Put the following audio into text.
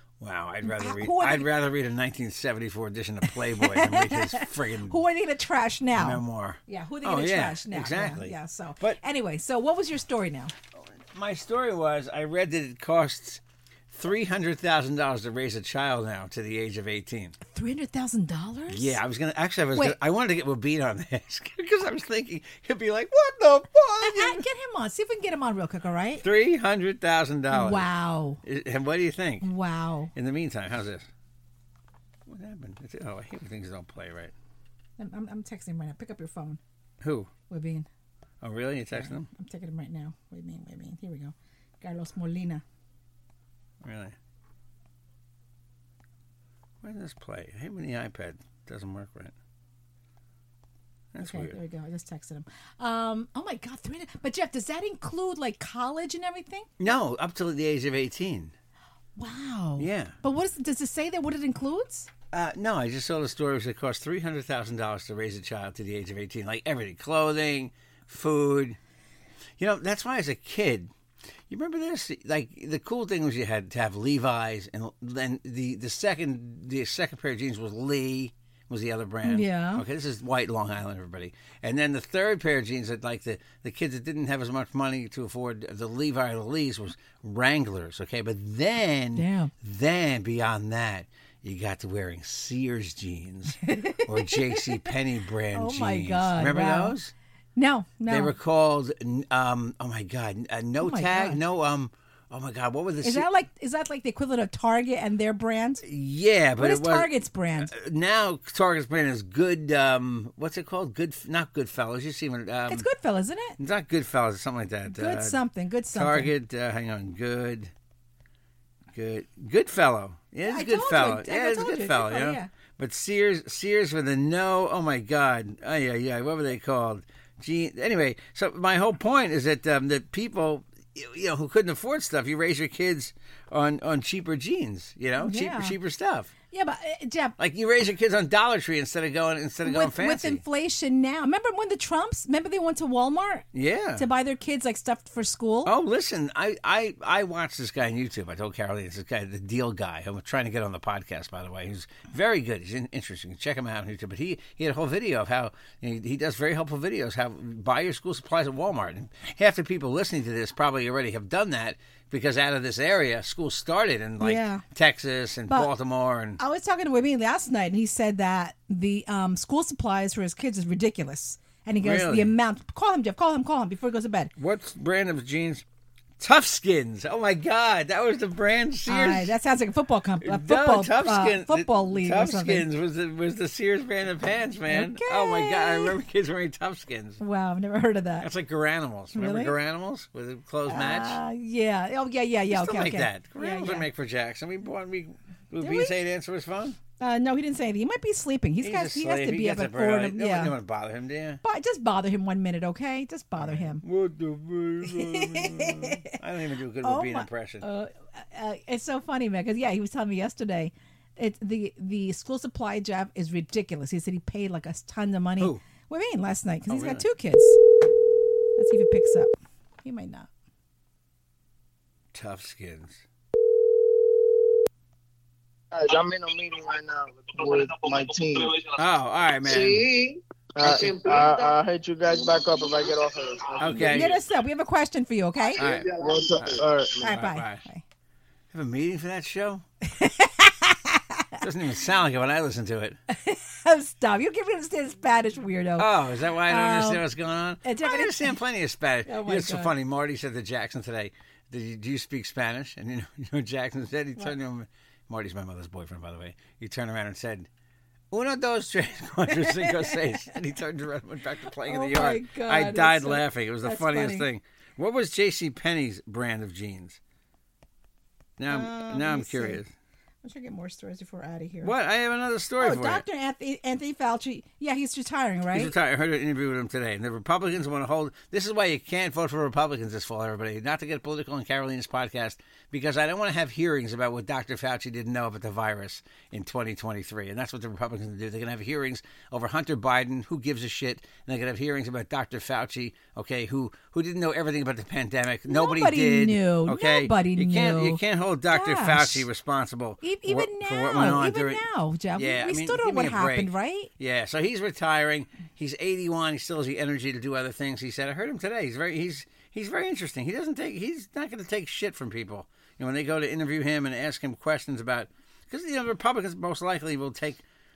Wow, I'd rather Who read. are they- I'd rather read a 1974 edition of Playboy than read his friggin' Who are they gonna trash now? memoir. Yeah, who are they Oh, gonna yeah, trash now? Yeah, Exactly. Yeah, So, But- but anyway, so what was your story now? My story was I read that it costs three hundred thousand dollars to raise a child now to the age of 18. Three hundred thousand dollars? Yeah, I was gonna. Actually, I was. Wait. Gonna, I wanted to get Wabid on this because I was thinking he'd be like, "What the fuck?" Get him on. See if we can get him on real quick. All right. Three hundred thousand dollars. Wow. And what do you think? Wow. In the meantime, how's this? What happened? It's, oh, I hate when things don't play right. I'm, I'm, I'm texting him right now. Pick up your phone. Who? We're being. Oh, really? You texting them? I'm taking him right now. What do you mean? What do you mean? Here we go. Carlos Molina. Really? Why doesn't this play? I hate when the iPad doesn't work right. That's Okay, there weird. we go. I just texted him. Um. Oh my God. Three. But Jeff, does that include like college and everything? No, up till the age of 18. Wow. Yeah. But what is, does it say there? What it includes? Uh, no, I just saw the story was it cost three hundred thousand dollars to raise a child to the age of eighteen, like everything, clothing, food. You know, that's why as a kid, You remember this? Like the cool thing was you had to have Levi's, and then the the second the second pair of jeans was Lee was the other brand. Yeah. Okay, this is white Long Island, everybody. And then the third pair of jeans that like the the kids that didn't have as much money to afford the Levi or the Lees was Wranglers. Okay, but then Damn. then beyond that. You got to wearing Sears jeans or J.C. Penney brand Oh jeans. my God, Remember wow. those? No, no. They were called, um, oh my God, uh, no my tag, God. no, um, oh my God, what were the? is se- that like is that like the equivalent of Target and their brand? yeah, but What it is was, Uh, Target's brand? now? Target's brand is good. Um, what's it called? Good, not Goodfellas. You see what? Um, It's Goodfellas, isn't it? It's not Goodfellas. It's something like that. Good uh, something. Good something. Target. Uh, hang on. Good. Good. Good fellow. Yeah, it's I a good told fellow. you. I Yeah, it's a told you, Oh, good fellow. Yeah. But Sears, Sears with a no. Oh my God. Oh yeah, yeah. What were they called? Gee. Anyway, so my whole point is that um, that people, you you know, who couldn't afford stuff, you raise your kids on on cheaper jeans. You know, Yeah. cheaper cheaper stuff. Yeah, but uh, Jeff, Like you raise your kids on Dollar Tree instead of going instead of going with, with fancy. inflation now, remember when the Trumps? Remember they went to Walmart yeah. to buy their kids like stuff for school. Oh, listen, I, I, I watched this guy on YouTube. I told Caroline, it's this guy, the deal guy, who I'm trying to get on the podcast, by the way. He's very good. He's in, interesting. Check him out on YouTube. But he, he had a whole video of how you know, he does very helpful videos, how buy your school supplies at Walmart. And half the people listening to this probably already have done that because out of this area, school started in like Yeah. Texas and But- Baltimore. And I was talking to Webby last night, and he said that the um, school supplies for his kids is ridiculous. And he goes, Really? the amount. Call him, Jeff. Call him. Call him before he goes to bed. what brand of jeans? Tough Skins. Oh my God, that was the brand Sears. Uh, that sounds like a football company, a No, football, Tough uh, Skins- football league Tough or something. Skins was the, was the Sears brand of pants, man. Oh my god, I remember kids wearing Tough Skins. Wow, I've never heard of that. That's like Garanimals. Remember Really? Garanimals with a closed match? Uh, yeah. Oh, yeah, yeah, yeah. Something Okay, like okay. that. Yeah, Garanimals yeah. are make for Jackson. We bought we. Would we? B say to answer his phone? Uh, no, he didn't say anything. He might be sleeping. He's got. He's He has asleep. to be up gets at early. four. in the- No one- Yeah. no one bother him, do you? But just bother him one minute, okay? Just bother him. What the? I don't even do a good oh my- impression. Uh, uh, it's so funny, man. Because yeah, he was telling me yesterday, it the the school supply job is ridiculous. He said he paid like a ton of money. Who? Oh, What do you mean last night? Because he's really? got two kids. Let's see if it picks up. He might not. Tough Skins. Guys, I'm in a meeting right now with my team. Oh, all right, man. See? Uh, I, I'll hit you guys back up if I get off of this. Okay. Get us up. We have a question for you, okay? All right. What's up? All right. All right, bye. Bye. Bye. Have a meeting for that show? Doesn't even sound like it when I listen to it. Oh, stop. You're giving us this Spanish weirdo. Oh, is that why I don't understand Um, what's going on? I it's evident- understand plenty of Spanish. Oh, You know, my it's so God. funny. Marty said to Jackson today, "Do you, do you speak Spanish?" And you know, you know what Jackson said he turned to him. Marty's my mother's boyfriend, by the way. He turned around and said, "Uno, dos, tres, cuatro, cinco, seis." And he turned around and went back to playing Oh, in the my yard. God, I that's died so- laughing. It was the that's funniest funny. thing. What was J.C. Penney's brand of jeans? Now, I'm now Um, let I'm me see. curious. I'm sure I get more stories before we're out of here. What? I have another story Oh, for you. Dr. Anthony, Anthony Fauci. Yeah, he's retiring, right? He's retired. I heard an interview with him today, and the Republicans want to hold. This is why you can't vote for Republicans this fall, everybody. Not to get political on Carolina's podcast, because I don't want to have hearings about what Dr. Fauci didn't know about the virus in 2023, and that's what the Republicans do. They're going to have hearings over Hunter Biden, who gives a shit, and they're going to have hearings about Dr. Fauci, okay, who who didn't know everything about the pandemic. Nobody, Nobody did. knew. Okay, Nobody you Can't, knew. you can't hold Dr. Gosh. Fauci responsible E- for- even for what went now, on even during- now, Jeff, we- Yeah, we, I mean, still don't know give me what a break. happened, right? Yeah, so he's retiring. He's 81. He still has the energy to do other things. He said, "I heard him today. He's very he's he's very interesting. He doesn't take he's not going to take shit from people. You know, when they go to interview him and ask him questions about because you know the Republicans most likely will take